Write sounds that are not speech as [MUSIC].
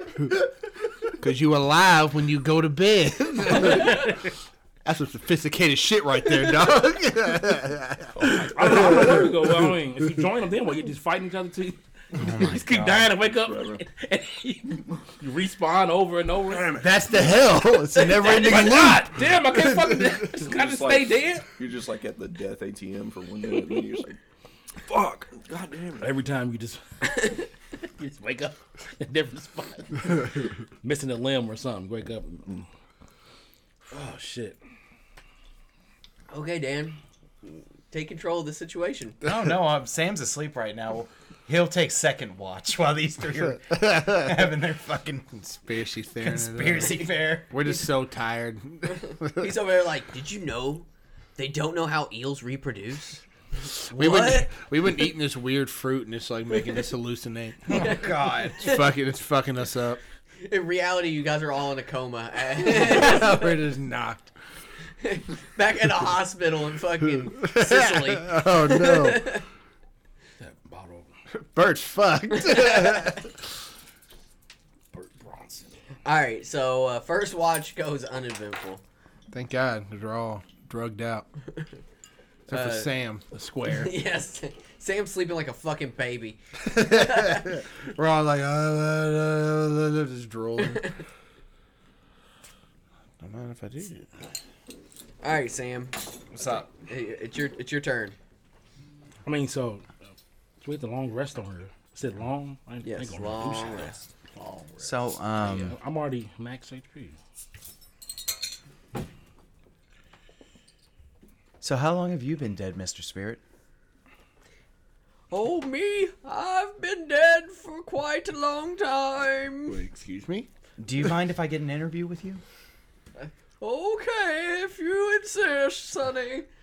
Because you alive when you go to bed. That's some sophisticated shit right there, dog. [LAUGHS] I don't, know- I don't know where we go. Well, I mean, if [LAUGHS] you join them, then what? You just fighting each other till you, Oh [LAUGHS] you just keep dying and wake up [LAUGHS] and, you, you respawn over and over. Damn That's the hell. It's a never ending loop. Damn, I can't [LAUGHS] fucking. Just gotta just stay like- dead. You're just like at the death ATM for one minute, and you're just like, fuck, god damn it. Every time you just [LAUGHS] you just wake up in a different spot, [LAUGHS] missing a limb or something. Wake up. Mm. Oh shit! okay, Dan. Take control of the situation. Oh no, um, Sam's asleep right now. He'll take second watch while these three [LAUGHS] are having their fucking Conspiracy theory. conspiracy fair. We're just so tired. He's over there like, did you know they don't know how eels reproduce? we What? went we went eating this weird fruit and it's like making us hallucinate. Oh God. It's fucking it's fucking us up. In reality, you guys are all in a coma. We're just knocked. [LAUGHS] Back in a hospital in fucking Sicily. Oh no. That bottle of Bert's [LAUGHS] fucked. Bert Bronson. All right, so uh, first watch goes uneventful. [LAUGHS] Thank God, because we're all drugged out. Except for [LAUGHS] Sam, the square. Yes, Sam's sleeping like a fucking baby. We're all like, uh, uh, uh, uh, just drooling. Don't mind if I do. All right, Sam, What's up? i- it's your it's your turn. I mean, so uh, we had the long rest on her. Is it long? I ain't, I Yes, ain't gonna do long shit. rest. Long rest. So um Yeah, I'm already max HP. [LAUGHS] so how long have you been dead, Mr. Spirit? Oh me, I've been dead for quite a long time. Wait, excuse me? Do you mind if I get an interview with you? Okay, if you insist, Sonny.